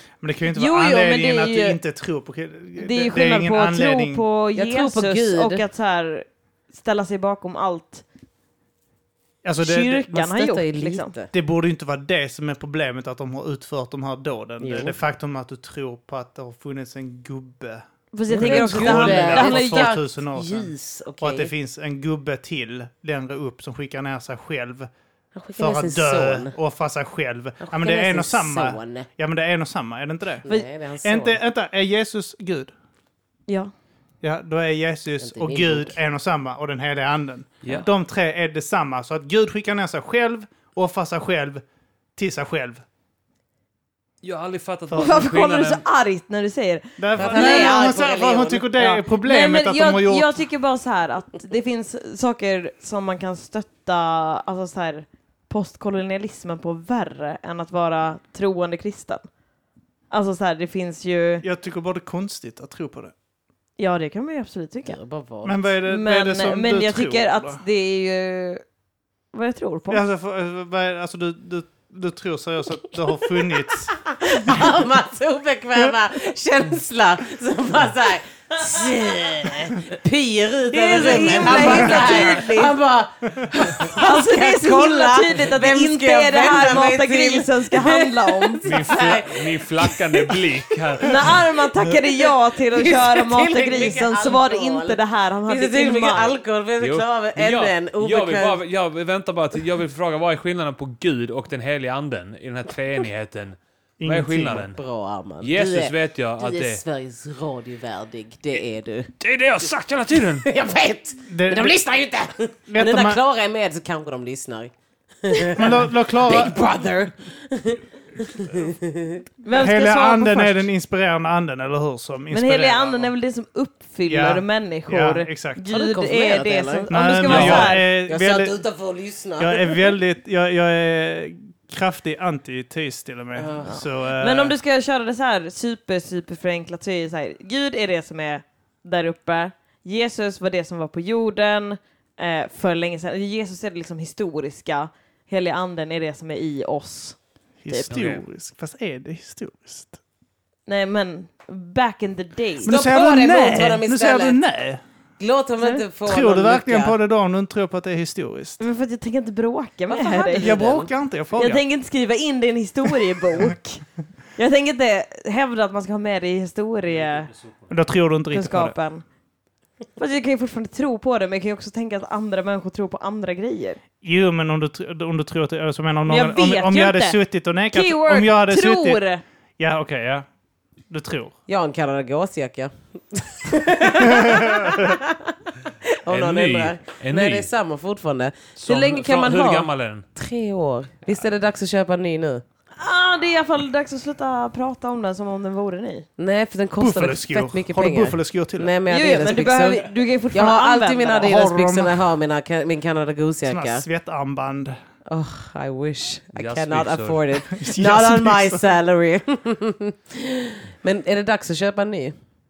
det kan ju inte Jo, vara jo, men anledningen det är att du ju- inte tror på... Det, Det är ju skillnad på att tro på Jag Jesus tror på Gud. och att så här, ställa sig bakom allt Alltså det, det, kyrkan har gjort. stöttar ju Liksom. det borde ju inte vara det som är problemet, att de har utfört de här dåden. Jo. Det, det faktum att du tror på att det har funnits en gubbe. Fast jag Men tänker det också att tror det jag. handlar, det handlar ju för ganska 2000 år sedan. Ljus, Och okej. att det finns en gubbe till längre upp som skickar ner sig själv Han skickar för ner att sin dö son. och offra sig själv. Han Ja, men det skickar är ner en och sin samma. son. Ja, men det är en och samma, är det inte det? Nej, det är hans Är, inte, son. vänta, är Jesus Gud? Ja. Ja, då är Jesus Inte i och min Gud bok. en och samma och den heliga anden. Ja. De tre är detsamma. Så att Gud skickar ner sig själv, offrar sig själv, till sig själv. Jag har aldrig fattat Varför kollar du så argt när du säger Därför, Att han nej, är arg hon, på säger- religion. hon tycker det Ja. är problemet Nej, men att jag, de har gjort... Jag tycker bara så här att det finns saker som man kan stötta, alltså så här postkolonialismen på värre än att vara troende kristen. Alltså så här, det finns ju, Jag tycker bara det är konstigt att tro på det. ja det kan man ju absolut tycka. Bara var. Men vad är det, vad är det som Men, men du jag tror tycker på då? att det är ju vad jag tror på. Alltså, för, vad är, alltså du, du, du tror seriöst att det har funnits... Armas obekväma känsla som bara såhär pyr ut Det är över så rummet. himla, Han bara himla så här- tydligt. Han bara, Alltså det är så himla kolla. tydligt att det Vem ska inte jag är det här vända mig Mata till? grisen ska handla om. Min, fla- min flackande blick här. När Arman tackade ja till att Finns det köra Mata tillräckligt grisen mycket så var det alkohol? inte det här finns han hade det i tillräckligt mycket mind. alkohol för att Jo. klara av ännu en jag, jag, vill obekväm... bara, jag väntar bara till, jag vill fråga vad är skillnaden på Gud och den heliga anden i den här treenigheten? Vad är Ingenting. skillnaden? Bra Arman. du Jesus är, vet jag att du är det Sveriges radiovärdig, det är du. Det är det jag har sagt hela tiden! Jag vet! Men de det- lyssnar ju inte! Men nu Rätta när mig- Klara är med så kanske de lyssnar. Men låt låt Klara... Big brother! Vem ska Heliga svara på anden först? är den inspirerande anden, eller hur? Som Men inspirerar. heliga anden är väl det som uppfyller Ja. människor? Ja, exakt. Har du Gud är konfirmerat det eller? som... Om du Nej, ska men vara jag, så här. är Jag satt väldigt, utanför och lyssnade. jag är väldigt... Jag, jag är kraftig anti-teist till och med. Så, eh, Men om du ska köra det så här super, super förenklat så är det så här. Gud är det som är där uppe. Jesus var det som var på jorden eh, för länge sedan. Jesus är det liksom historiska. Heliga anden är det som är i oss. Historisk. Fast är det historiskt? Nej men, back in the days. Men nu Stopp säger på du dig mot nej! honom Nu säger du istället. nej! Låt dem inte få Tror någon du verkligen lucka. på det då om du inte tror på att det är historiskt? Men för att jag tänker inte bråka med Varför hade dig. du Jag bråkar inte, jag Jag frågar. tänker inte skriva in det i en historiebok. jag tänker inte hävda att man ska ha med det i historiekunskapen. Då tror du inte riktigt på det. Fast jag kan ju fortfarande tro på det, men jag kan ju också tänka att andra människor tror på andra grejer. Jo, men om du, tr- om du tror att det är så menar om Men någon, jag om, vet om ju jag hade inte. suttit och nekat... Keyword, Om jag hade tror! suttit... Ja, okej, ja. Du tror. Jag har en Canada Gåsjacka. Om En någon ny. undrar. En Nej, ny. det är samma fortfarande. Som- Hur länge kan från- man hur ha? gammal är den? Tre år. Visst är det dags att köpa en ny nu? Ah, det är i alla fall dags att sluta prata om den som om den vore ny. Nej, för den kostade fett mycket Buffaloskor. Har du pengar. buffaloskor till det? Nej, men Jo, jag jo, men du, behöver, Adidasbyxor. du kan ju Jag fortfarande har alltid använda mina den. Adidasbyxor Har de- när jag har mina, ka- min Canada Såna här Goose-jacka. svettarmband. Oh, I wish. I Jazzbyxor. cannot afford it. Not on my Jazzbyxor. salary. men är det dags att köpa en ny?